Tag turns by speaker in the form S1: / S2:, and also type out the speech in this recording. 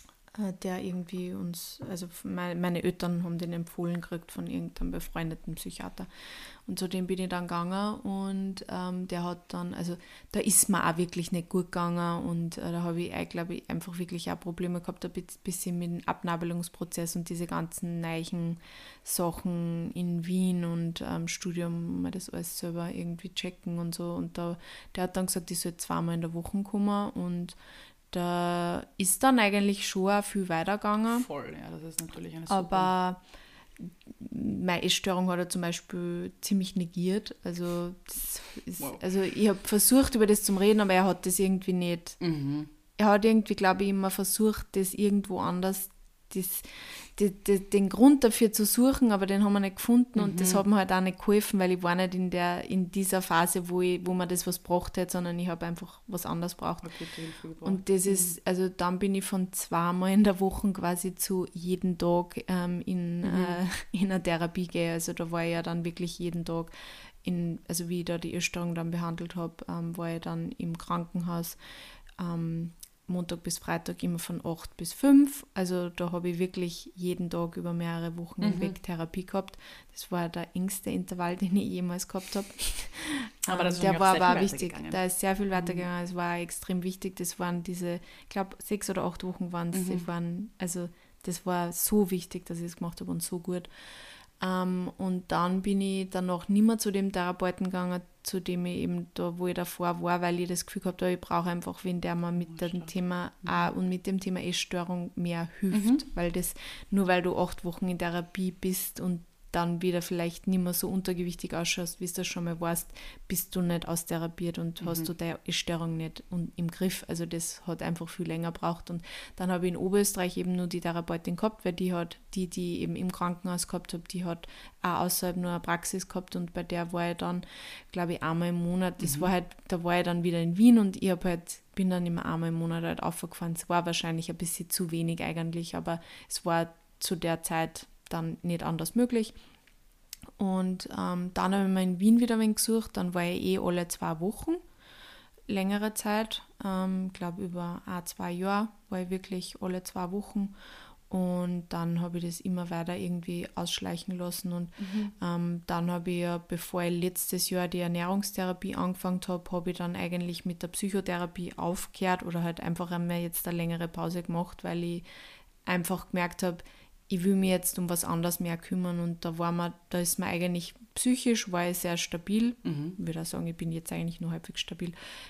S1: der irgendwie uns, also meine Eltern haben den empfohlen gekriegt von irgendeinem befreundeten Psychiater. Und zu dem bin ich dann gegangen und ähm, der hat dann, also da ist mir auch wirklich nicht gut gegangen und äh, da habe ich, glaube ich, einfach wirklich auch Probleme gehabt, ein bisschen mit dem Abnabelungsprozess und diese ganzen neuen Sachen in Wien und ähm, Studium, mal das alles selber irgendwie checken und so. Und da, der hat dann gesagt, ich soll zweimal in der Woche kommen und da ist dann eigentlich schon auch viel weitergegangen.
S2: Voll, ja, das ist natürlich eine
S1: super. Aber meine Essstörung hat er zum Beispiel ziemlich negiert. Also, ist, wow. also ich habe versucht, über das zu reden, aber er hat das irgendwie nicht. Mhm. Er hat irgendwie, glaube ich, immer versucht, das irgendwo anders das, die, die, den Grund dafür zu suchen, aber den haben wir nicht gefunden mhm. und das mhm. hat mir halt auch nicht geholfen, weil ich war nicht in, der, in dieser Phase, wo, ich, wo man das was braucht hat, sondern ich habe einfach was anderes braucht. Und das mhm. ist, also dann bin ich von zweimal in der Woche quasi zu jeden Tag ähm, in, mhm. äh, in einer Therapie gehe. Also da war ich ja dann wirklich jeden Tag in, also wie ich da die Essstörung dann behandelt habe, ähm, war ich dann im Krankenhaus. Ähm, Montag bis Freitag immer von 8 bis 5. Also da habe ich wirklich jeden Tag über mehrere Wochen mhm. hinweg Therapie gehabt. Das war der engste Intervall, den ich jemals gehabt habe. Aber das der war aber wichtig. Da ist sehr viel weitergegangen. Mhm. Es war extrem wichtig. Das waren diese, ich glaube, sechs oder acht Wochen waren es. Mhm. Waren, also das war so wichtig, dass ich es gemacht habe und so gut. Ähm, und dann bin ich dann noch nicht mehr zu dem Therapeuten gegangen, zu dem ich eben da, wo ich davor war, weil ich das Gefühl gehabt habe, ich brauche einfach wen, der mir mit dem Thema auch und mit dem Thema Essstörung mehr hilft. Mhm. Weil das, nur weil du acht Wochen in Therapie bist und dann wieder vielleicht nicht mehr so untergewichtig ausschaust, wie du das schon mal warst, bist du nicht austherapiert und mhm. hast du deine Störung nicht im Griff. Also das hat einfach viel länger gebraucht. Und dann habe ich in Oberösterreich eben nur die Therapeutin gehabt, weil die hat, die, die eben im Krankenhaus gehabt habe, die hat auch außerhalb nur eine Praxis gehabt und bei der war ich dann, glaube ich, einmal im Monat. Das mhm. war halt, da war ich dann wieder in Wien und ich habe halt bin dann immer einmal im Monat halt aufgefahren. Es war wahrscheinlich ein bisschen zu wenig eigentlich, aber es war zu der Zeit dann nicht anders möglich. Und ähm, dann habe ich mir in Wien wieder ein wenig gesucht. Dann war ich eh alle zwei Wochen, längere Zeit. Ich ähm, glaube, über ein, zwei Jahre war ich wirklich alle zwei Wochen. Und dann habe ich das immer weiter irgendwie ausschleichen lassen. Und mhm. ähm, dann habe ich ja, bevor ich letztes Jahr die Ernährungstherapie angefangen habe, habe ich dann eigentlich mit der Psychotherapie aufgehört oder halt einfach einmal jetzt eine längere Pause gemacht, weil ich einfach gemerkt habe, ich will mich jetzt um was anderes mehr kümmern und da war man, da ist man eigentlich psychisch war ich sehr stabil. Mhm. Ich würde auch sagen, ich bin jetzt eigentlich nur halbwegs stabil.